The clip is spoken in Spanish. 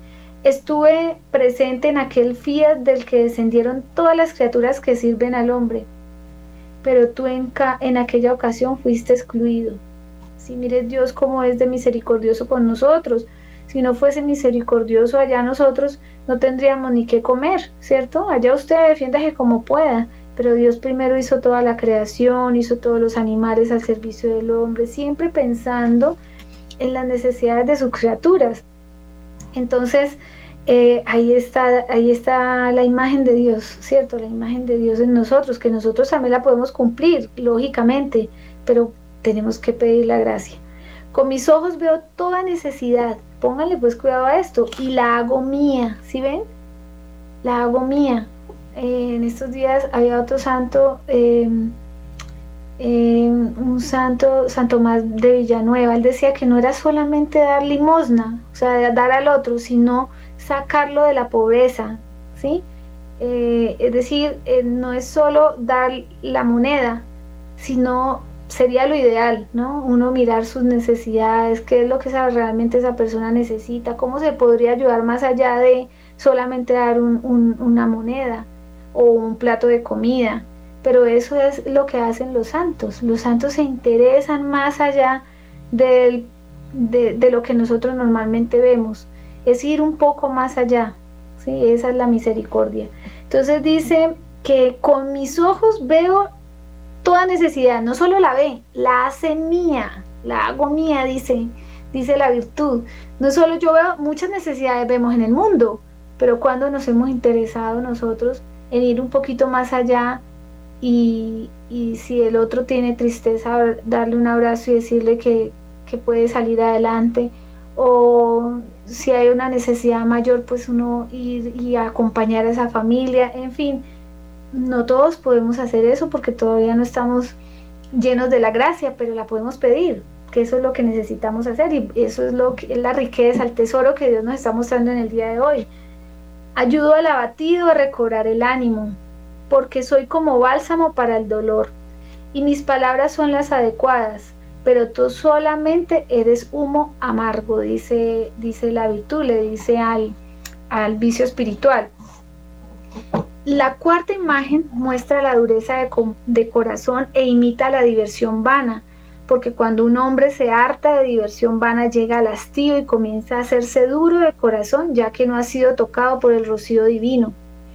Estuve presente en aquel fiat del que descendieron todas las criaturas que sirven al hombre, pero tú en, en aquella ocasión fuiste excluido. Si mires Dios como es de misericordioso con nosotros, si no fuese misericordioso allá nosotros no tendríamos ni qué comer, ¿cierto? Allá usted defiéndase como pueda, pero Dios primero hizo toda la creación, hizo todos los animales al servicio del hombre, siempre pensando en las necesidades de sus criaturas. Entonces, eh, ahí, está, ahí está la imagen de Dios, ¿cierto? La imagen de Dios en nosotros, que nosotros también la podemos cumplir, lógicamente, pero tenemos que pedir la gracia. Con mis ojos veo toda necesidad, pónganle pues cuidado a esto, y la hago mía, ¿sí ven? La hago mía, en estos días había otro santo, em, em, un santo, Santo Tomás de Villanueva, él decía que no era solamente dar limosna, o sea, dar al otro, sino sacarlo de la pobreza, ¿sí? Eh, es decir, eh, no es solo dar la moneda, sino sería lo ideal, ¿no? Uno mirar sus necesidades, qué es lo que realmente esa persona necesita, cómo se podría ayudar más allá de solamente dar una moneda o un plato de comida, pero eso es lo que hacen los santos. Los santos se interesan más allá de, de, lo que nosotros normalmente vemos, es ir un poco más allá. ¿sí? Esa es la misericordia. Entonces dice que con mis ojos veo toda necesidad, no solo la ve, la hace mía, la hago mía, dice, dice la virtud. No solo yo veo, muchas necesidades vemos en el mundo, pero cuando nos hemos interesado nosotros en ir un poquito más allá y, si el otro tiene tristeza, darle un abrazo y decirle que, puede salir adelante o si hay una necesidad mayor, pues uno ir y acompañar a esa familia, en fin, no todos podemos hacer eso porque todavía no estamos llenos de la gracia, pero la podemos pedir, que eso es lo que necesitamos hacer y eso es lo que es la riqueza, el tesoro que Dios nos está mostrando en el día de hoy. Ayudo al abatido a recobrar el ánimo, porque soy como bálsamo para el dolor, y mis palabras son las adecuadas, pero tú solamente eres humo amargo, dice, dice la virtud, le dice al, al vicio espiritual. La cuarta imagen muestra la dureza de, de corazón e imita la diversión vana porque cuando un hombre se harta de diversión vana llega al hastío y comienza a hacerse duro de corazón ya que no ha sido tocado por el rocío divino.